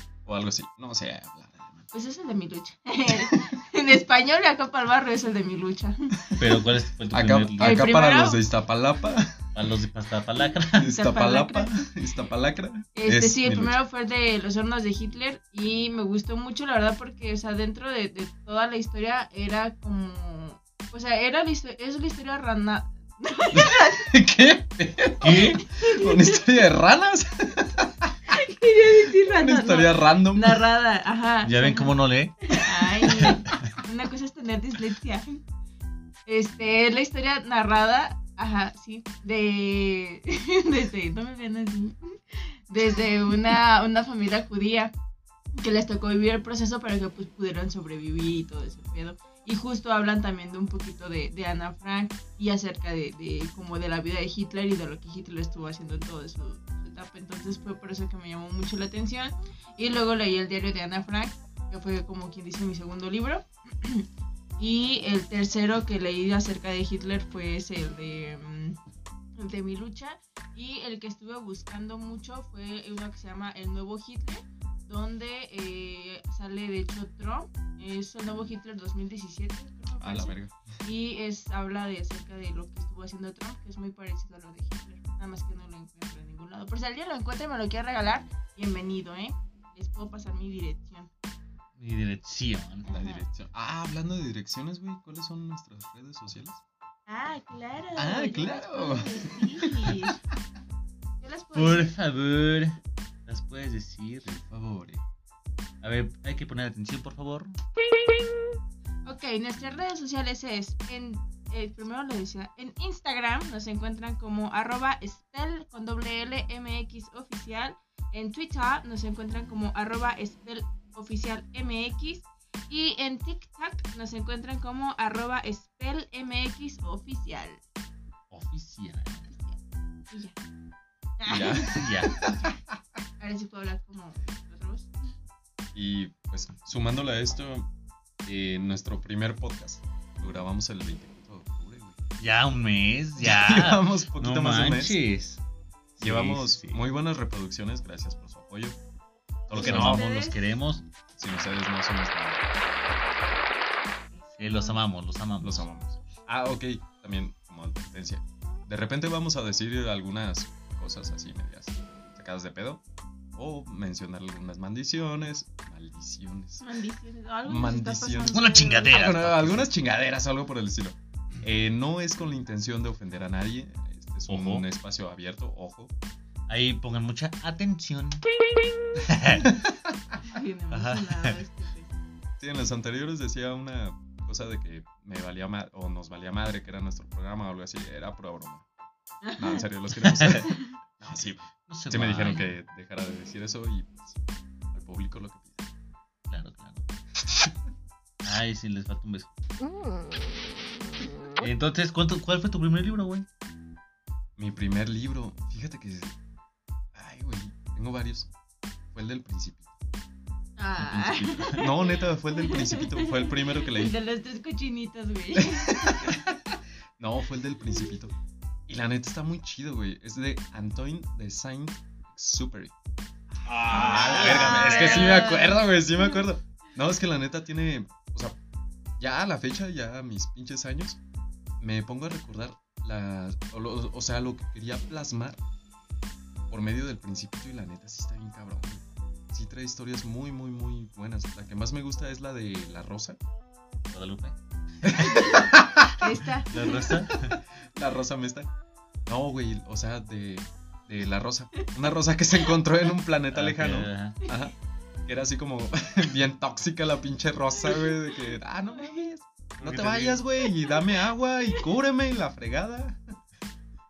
o algo así. No sé hablar alemán. Pues es el de mi lucha. en español, acá para el barrio es el de mi lucha. Pero ¿cuál es fue tu Acá, primer libro? El acá primero- para los de Iztapalapa. Para los de pasta palacra. Iztapalapa. Iztapalacra. Este, es sí, el mi lucha. primero fue el de los hornos de Hitler y me gustó mucho, la verdad, porque, o sea, dentro de, de toda la historia era como... O sea, era la histo- es la historia rana... ¿Qué? ¿Qué? ¿Una historia de ranas? Quería decir Ah, rana, ¿Una historia no. random? narrada, ajá. Ya ven Ajá. cómo no lee. Ay, una cosa es tener dislexia. Este, es la historia narrada, ajá, sí, de, desde, no me vean así, desde una, una familia judía que les tocó vivir el proceso para que pues pudieran sobrevivir y todo ese pedo. Y justo hablan también de un poquito de, de Ana Frank y acerca de, de como de la vida de Hitler y de lo que Hitler estuvo haciendo en toda su, su etapa. Entonces fue por eso que me llamó mucho la atención. Y luego leí el diario de Ana Frank que fue como quien dice mi segundo libro. Y el tercero que leí acerca de Hitler fue ese, el de, mm, el de mi lucha. Y el que estuve buscando mucho fue uno que se llama El Nuevo Hitler, donde eh, sale de hecho Trump. Es el Nuevo Hitler 2017. creo que A Ah, la parece. verga. Y es, habla de acerca de lo que estuvo haciendo Trump, que es muy parecido a lo de Hitler. Nada más que no lo encuentro en ningún lado. Por si alguien lo encuentra y me lo quiere regalar, bienvenido, ¿eh? Les puedo pasar mi dirección. Mi dirección. Ajá. La dirección. Ah, hablando de direcciones, güey, ¿cuáles son nuestras redes sociales? Ah, claro. Ah, yo las claro. puedo decir. Yo las puedo Por decir. favor. ¿Las puedes decir? Por favor. eh. A ver, hay que poner atención, por favor. Ok, nuestras redes sociales es en eh, primero lo decía, en Instagram nos encuentran como arroba spell con doble L MX oficial. En Twitter nos encuentran como arroba spell oficial MX. Y en TikTok nos encuentran como arroba spell MX oficial. Oficial. Y ya. Y ya. Ya. Ahora sí puedo hablar como nosotros. Y pues sumándole a esto, eh, nuestro primer podcast lo grabamos el 24 de octubre, güey. Ya un mes, ya. Llevamos poquito no más de un mes. manches. Sí, Llevamos sí, sí. muy buenas reproducciones, gracias por su apoyo. Los Solo que que nos no amamos. amamos, los queremos. sin ustedes no somos nada. Sí, eh, los amamos, los amamos. Los amamos. Ah, ok, también como advertencia. De repente vamos a decir algunas cosas así medias sacadas de pedo. O mencionar algunas maldiciones. Maldiciones. Maldiciones. Algo nos está Maldiciones. pasando. Una chingadera. Ah, bueno, algunas chingaderas o algo por el estilo. Eh, no es con la intención de ofender a nadie. Este es un, Ojo. espacio abierto, ojo. Ahí pongan mucha atención. Bien Ajá. emocionado este pez. Sí, en los anteriores decía una cosa de que me valía ma- o nos valía madre que era nuestro programa o algo así. Era pura broma. pues. No, en serio, los queremos. no, sí. No sé Sí me va. dijeron que dejara de decir eso y pues, al público lo que pide. Claro, claro. Ay, sí, les falta un beso. Entonces, ¿cuánto, ¿cuál fue tu primer libro, güey? Mi primer libro, fíjate que. Ay, güey, tengo varios. Fue el del Principito. El Ah. Principito. No, neta, fue el del Principito. Fue el primero que leí. De los tres cochinitos, güey. No, fue el del Principito. Y la neta está muy chido, güey. Es de Antoine de Saint-Exupéry. Ah, la Ah, verga, es que sí me verga. acuerdo, güey, sí me acuerdo. No, es que la neta tiene, o sea, ya a la fecha, ya a mis pinches años, me pongo a recordar las- o, lo- o sea, lo que quería plasmar por medio del principito y la neta sí está bien cabrón. güey. Sí trae historias muy, muy, muy buenas. La que más me gusta es la de La Rosa. Guadalupe. Ahí está. La rosa. La Rosa me está... No, güey, o sea, de, de La Rosa. Una rosa que se encontró en un planeta Ah, lejano. ok, ajá. Ajá. Que era así como bien tóxica la pinche rosa, güey. De que, ah, no mames. No te vayas, güey. Y dame agua y cúbreme en la fregada.